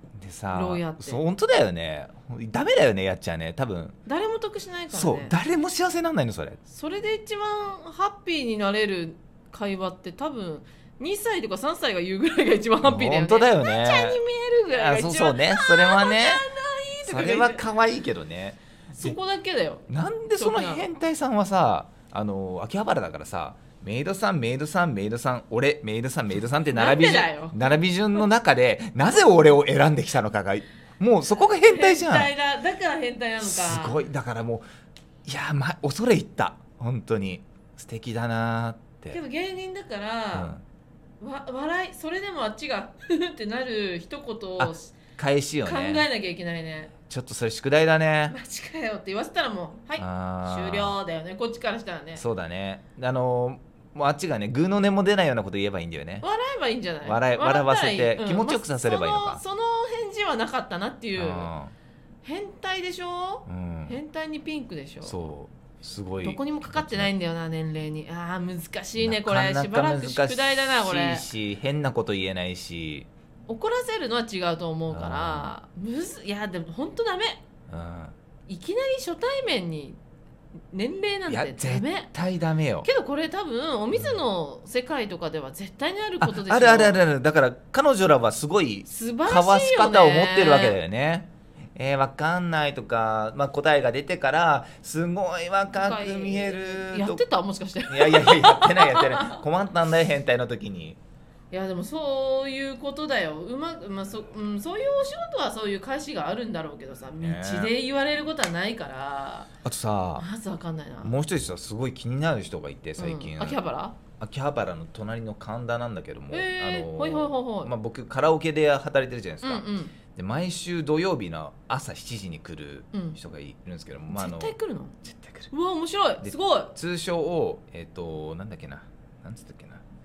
でさ牢屋ってそう本当だよねダメだよねやっちゃんね多分誰も得しないからそうね誰も幸せになんないのそれそれで一番ハッピーになれる会話って多分2歳とか3歳が言うぐらいが一番ハッピーだよね本当だよちゃんねに見えるぐらあいそがう一そう番ねそれはねいいとそかれ言っはて可愛いけどねそこだけだよなんでその変態さんはさあの秋葉原だからさメイドさんメイドさんメイドさん俺メイドさんメイドさんって並び順なんでだよ並び順の中でなぜ俺を選んできたのかがもうそこが変態じゃん変態だだから変態なのかすごいだからもういやー、ま、恐れ入った本当に素敵だなーっけて、ど芸人だかうらん、、わ笑いそれでもあっちがってなる一言をあ考返しよねえなきゃいけないねちょっとそれ宿題だねマジかよって言わせたらもうはいあー終了だよねこっちからしたらねそうだねあのーもうあっちがねグーの音も出ないようなこと言えばいいんだよね笑えばいいんじゃない笑えったら笑わせて気持ちよくさせればいいのかまあそのその返事はなかったなっていう変態でしょうんうん変態にピンクでしょそうすごいどこにもかかってないんだよな年齢にあー難しいねこれなしかばならかく宿題だなこ難れしいし変なこと言えないし、怒らせるのは違うと思うからむずいやでもほんとダメうん、いきなり初対面に年齢なんいやてダ絶メ対ダメよけどこれ多分お水の世界とかでは絶対にあるあことでしょあるあるあるあるだから彼女らはすごい素晴らしいよねかわし方を持ってるわけだよね。えー、わかんないとか、まあ、答えが出てからすごい若く見えるやっとてたもしかしていやいやいややってないやってない困ったんだよ変態の時にいやでもそういうことだようまく、まあそうん、そういうお仕事はそういう返しがあるんだろうけどさね道で言われることはないから、あとさまずわかんないなもう一人さすごい気になる人がいてう最近、ん、秋葉原秋葉原の隣の神田なんだけども、えーあのほいほいほいほいまあ、僕カラオケで働いてるじゃないですうんか、うん、で毎週土曜日の朝7時に来るうん人がいるんですけども、まあ、あの絶対来るの絶対来るうわ面白いですごい通称をえっ、となんだっけななんつったっけな